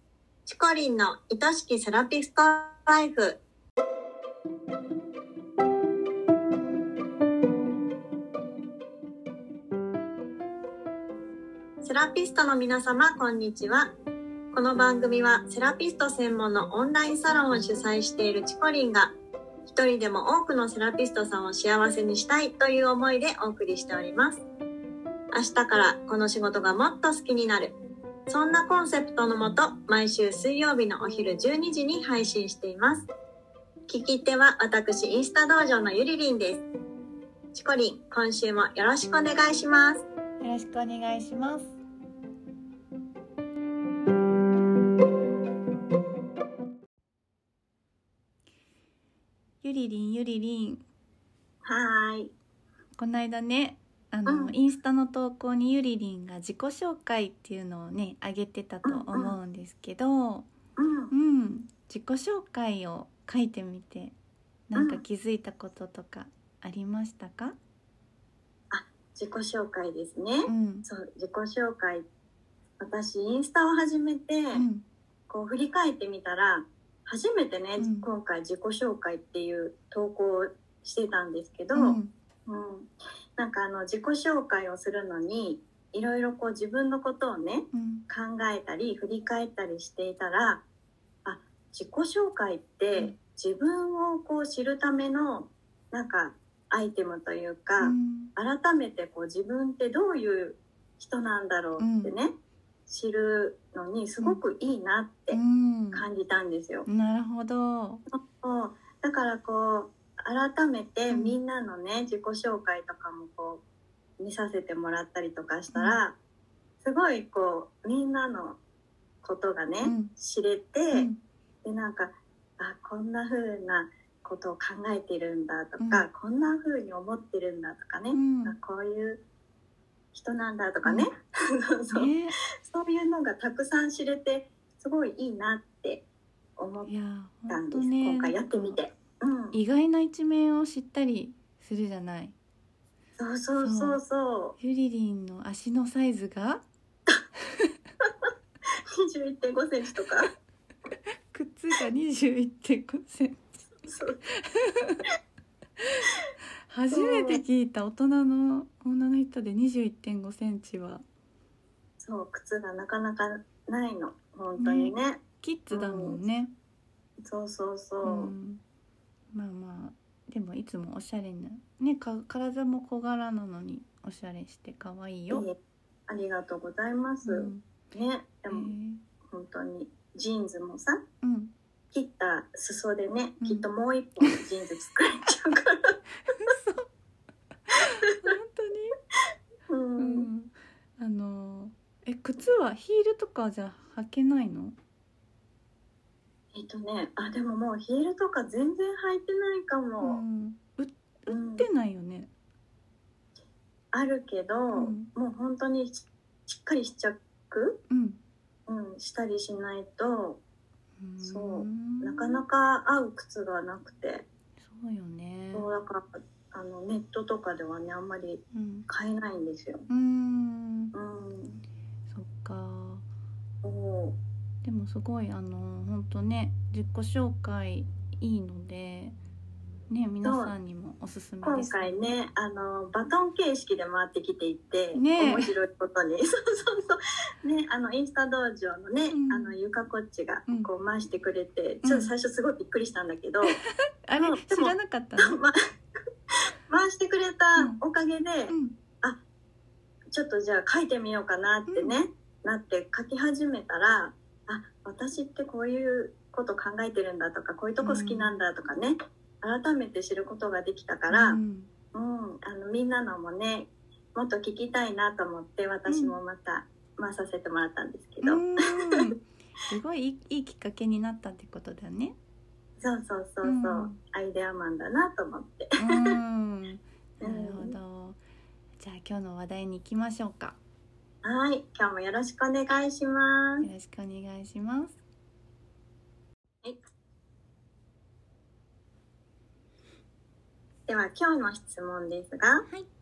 チコリンの愛しきセラピストライフ。セラピストの皆様、こんにちは。この番組はセラピスト専門のオンラインサロンを主催しているチコリンが、一人でも多くのセラピストさんを幸せにしたいという思いでお送りしております。明日からこの仕事がもっと好きになる。そんなコンセプトのもと、毎週水曜日のお昼12時に配信しています。聞き手は私、インスタ道場のゆりりんです。チコリン、今週もよろしくお願いします。よろしくお願いします。ゆりりんゆりりん、はーい。この間ね、あうの、んインスタの投稿にゆりりんが自己紹介っていうのをね、あげてたと思うんですけど、うんうん、自己紹介を書いてみて、なんか気づいたこととかありましたか？自己紹介ですね。うん、そう、自己紹介。私、インスタを始めて、うん、こう振り返ってみたら、初めてね、うん今回自己紹介っていう投稿をしてたんですけど、うん、うん、なんかあの自己紹介をするのにいろいろこう自分のことをねうん、考えたり振り返ったりしていたらあ自己紹介っうてん自分をこう知るためのなんかアイテムというか、うん、改めてこう自分ってどういう人なんだろうってね、知るのにすごくいいなってうん、感じたんですよ。なるほど。そうだからこう改めてうんみんなのね、自己紹介とかもこう見させてもらったりとかしたら、すごいこうみんなのことがね、うん知れて、うんでなんかあこんな風なことを考えてるんだとか、うんこんな風に思ってるんだとかね、うんあこういう人なんだとかね、 そうそうね、そういうのがたくさん知れてすごいいいなって思っいやた本ん当です、ね今回やってみて。うん、意外な一面を知ったりするじゃないそうそうそうそゆりりんの足のサイズがう21.5センチとか 靴が21.5センチそう初めて聞いた大人の女の人で21.5センチはそう靴がなかなかないの本当にねキッズだもんね、そうそうそうう、ん、まあまあでもいつもおしゃれなねか体も小柄なのにおしゃれして可愛いよ、いえありがとうございます、うんねでへもー本当にジーンズもさうん、切った裾でね、うんきっともう一本ジーンズ作れちゃうから 本当にう、うんんあのえ靴はヒールとかじゃ履けないの？えっとねあでももうヒールとか全然履いてないかうも、ん、売っうんてないよね。あるけど、んもう本当にししっかり試着、うん、うん、したりしないとそううなかなか合う靴がなくて、そうよね。そうだからあのネットとかではねあんまりうん、買えないんですよ。うう、んん、そっか。そでもすごいあの本当ね自己紹介いいので。ね、皆さんにもおすすうめで今す。回ねあのバトン形式で回ってきていて、ねえ面白いことに そうそうそう、ね、あのインスタ道場のね、うんあのゆかこっちがうんこう回してくれて、ちょっと最初すごいびっくりしたんだけど、 あれうんでも知らなかったの？ま、回してくれたおかげで、うん、ちょっとじゃあ書いてみようかなってね、なって書き始めたらあ私ってこういうこと考えてるんだとかこういうとこ好きなんだとかね、改めて知ることができたから、ううんん、あのみんなのもねもっと聞きたいなと思って私もまた回させてもらったんですけど、うんすごいいいいいきっかけになったってことだね。そうそうそうそう、うんアイデアマンだなと思って。うん、なるほど。じゃあ今日の話題に行きましょうか。はい今日もよろしくお願いしまよす。ろしくお願いします。では今日の質問ですが、はい。